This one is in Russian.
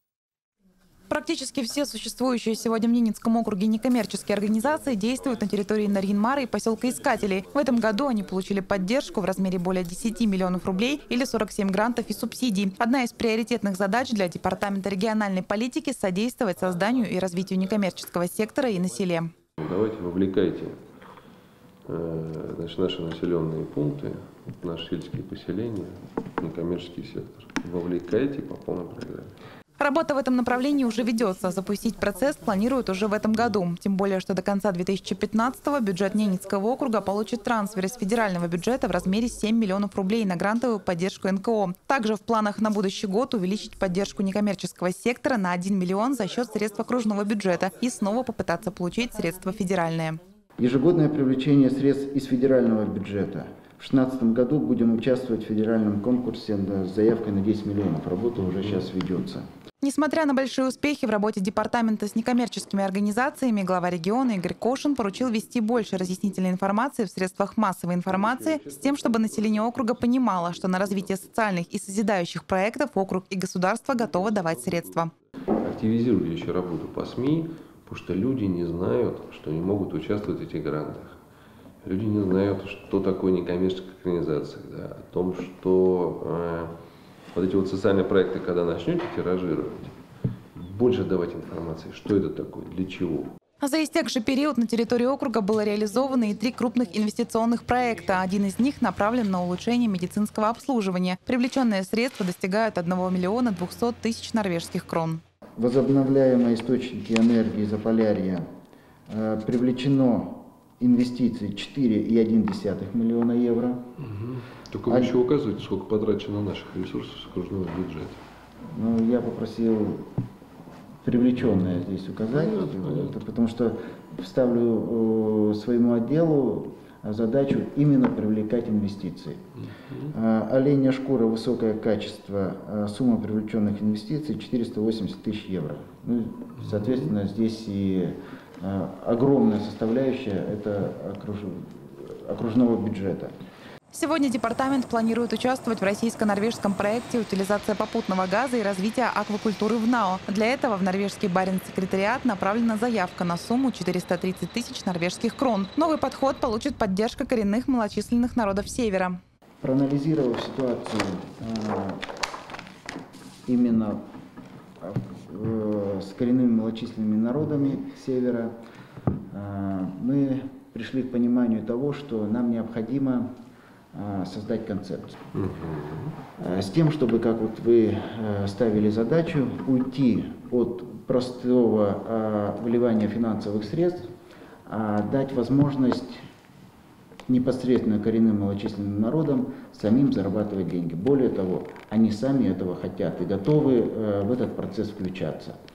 Практически все существующие сегодня в Ненецком округе некоммерческие организации действуют на территории Нарьинмара и поселка Искателей. В этом году они получили поддержку в размере более 10 миллионов рублей или 47 грантов и субсидий. Одна из приоритетных задач для Департамента региональной политики – содействовать созданию и развитию некоммерческого сектора и населения. Давайте вовлекайте э, значит, наши населенные пункты, наши сельские поселения, некоммерческий сектор. Вовлекайте по полной программе. Работа в этом направлении уже ведется. Запустить процесс планируют уже в этом году. Тем более, что до конца 2015-го бюджет Ненецкого округа получит трансфер из федерального бюджета в размере 7 миллионов рублей на грантовую поддержку НКО. Также в планах на будущий год увеличить поддержку некоммерческого сектора на 1 миллион за счет средств окружного бюджета и снова попытаться получить средства федеральные. Ежегодное привлечение средств из федерального бюджета. В 2016 году будем участвовать в федеральном конкурсе с заявкой на 10 миллионов. Работа уже сейчас ведется. Несмотря на большие успехи в работе департамента с некоммерческими организациями, глава региона Игорь Кошин поручил вести больше разъяснительной информации в средствах массовой информации с тем, чтобы население округа понимало, что на развитие социальных и созидающих проектов округ и государство готовы давать средства. Активизируйте еще работу по СМИ, потому что люди не знают, что они могут участвовать в этих грантах. Люди не знают, что такое некоммерческая организация, да, о том, что э, вот эти вот социальные проекты, когда начнете тиражировать, больше давать информации, что это такое, для чего. А за истекший период на территории округа было реализовано и три крупных инвестиционных проекта. Один из них направлен на улучшение медицинского обслуживания. Привлеченные средства достигают 1 миллиона 200 тысяч норвежских крон. Возобновляемые источники энергии Заполярья э, привлечено инвестиций 4,1 миллиона евро. Угу. Только вы а... еще указываете, сколько потрачено наших ресурсов с окружного бюджета. Ну, я попросил привлеченное здесь указать, понятно, понятно. потому что вставлю своему отделу задачу именно привлекать инвестиции. Угу. Оленя шкура, высокое качество, а, сумма привлеченных инвестиций 480 тысяч евро. Ну, соответственно, здесь и а, огромная составляющая это окружного бюджета. Сегодня департамент планирует участвовать в российско-норвежском проекте «Утилизация попутного газа и развитие аквакультуры в НАО». Для этого в норвежский барин-секретариат направлена заявка на сумму 430 тысяч норвежских крон. Новый подход получит поддержка коренных малочисленных народов Севера. Проанализировав ситуацию а, именно а, с коренными малочисленными народами Севера, а, мы пришли к пониманию того, что нам необходимо создать концепцию. Угу. С тем, чтобы, как вот вы э, ставили задачу, уйти от простого вливания финансовых средств, а дать возможность непосредственно коренным малочисленным народам самим зарабатывать деньги. Более того, они сами этого хотят и готовы э, в этот процесс включаться.